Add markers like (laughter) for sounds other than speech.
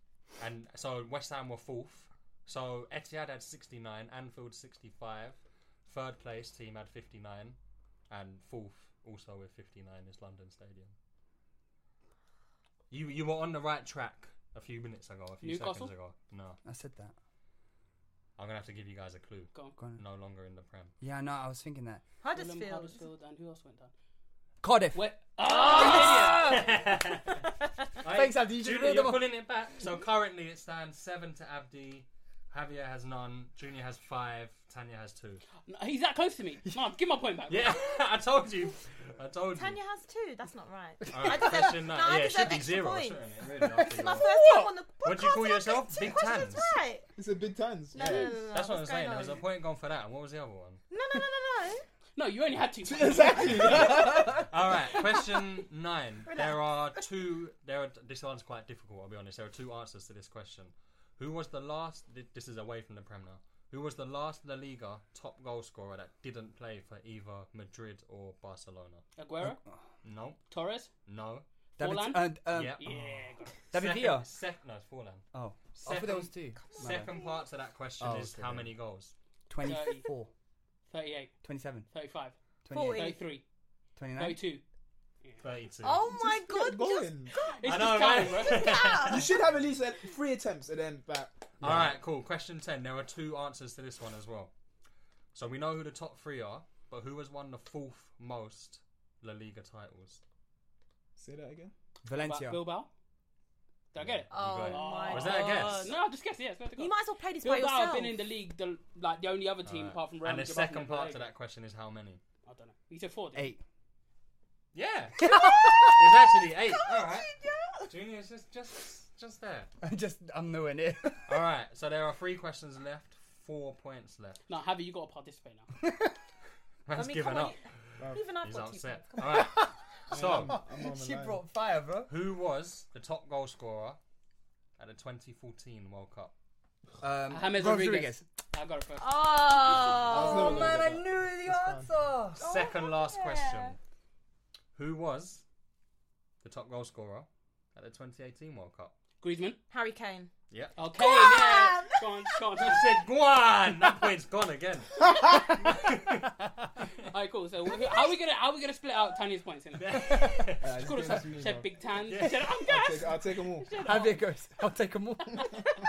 And so West Ham were fourth. So Etihad had 69, Anfield 65, third place team had 59, and fourth also with 59 is London Stadium. You you were on the right track a few minutes ago, a few Newcastle? seconds ago. No, I said that. I'm gonna have to give you guys a clue. Go on. Go on. No longer in the Prem. Yeah, no, I was thinking that. Fulham, Huddersfield. Huddersfield, and who else went down? Cardiff. Where? Oh, (laughs) (laughs) Thanks, Abdi, you Junior, just read them you're off. pulling it back. So currently it stands seven to Abdi. Javier has none. Junior has five. Tanya has two. yeah. he's that close to me. No, give my point back. (laughs) Yeah, I told you. I told Tanya you. has two. That's not (laughs) right. All right, I deserve- question no, nine. I yeah, it deserve should be extra zero, points. shouldn't (laughs) it? Really, after My your- first time on the podcast. What do you call I've got yourself? Two Big questions Tans? Right. It's a big tans. No, no, no, no, no. That's what I'm What's saying. going There was a on? point gone for that. And what was the other one? No, no, no, no, no. No, you only had two. Exactly. All right, question nine. (laughs) There are two. There are. This one's quite difficult. I'll be honest. There are two answers to this question. Who was the last? thi- This is away from the Prem now. Who was the last La Liga top goal scorer that didn't play for either Madrid or Barcelona? Aguero, No, Torres. no. David, Forlan? uh, um, yeah. Yeah. go on. (laughs) David Second- Villa. Sec, no, it's Forlan. Oh, I Second- thought there was two. My bad. Second part to that question Oh, is okay, how then. many goals? 24, 38, 27, 35, 28, 33, 29. 32. Thirty-two. Oh my Just god. keep Just going. It's I I know, know, right? (laughs) (laughs) bro. You should have at least uh, three attempts and then back. All right, cool. Question 10. There are two answers to this one as well. So we know who the top three are, but who has won the fourth most La Liga titles? Say that again. Valencia. Bilbao. Did I get it? Oh Right. my Was that a guess? God. No, I just guess. Yeah, it's meant to go. You might as well play this by Bilbao yourself. have been in the league, the, like the only other team Alright. apart from Real Uh, and the Madrid, second Barcelona, La part to Liga. that question is how many? I don't know. You said four. didn't you? Eight. (laughs) Yeah. (laughs) it's actually eight. All right. Junior is just, just, just there. Just, I'm nowhere (laughs) near. All right. So there are three questions left, four points left. No, Javi, you got to participate (laughs) now. Man's I mean, given come on, up. you- Even I've He's got two. upset. points. Come All right. (laughs) So, I'm on the she line. brought fire, bro. who was the top goal scorer at the 2014 World Cup? Um, James Rodriguez. I got it first. Oh. on. Oh. no, no, no, Man, I no. knew the answer. Second last question. Who was the top goal scorer at the 2018 World Cup? Griezmann. Harry Kane. Yeah. Okay. yeah. Go on. Go on. (laughs) I said Guan! That point's gone (laughs) again. All right, cool. So wh- who- how are we gonna how are we gonna split out Tanya's points? (laughs) In Alright, Call this us up. game's Said mean, big tan. Said I'm bro. gas. Take- I'll take them all. Have it goes. I'll take them all.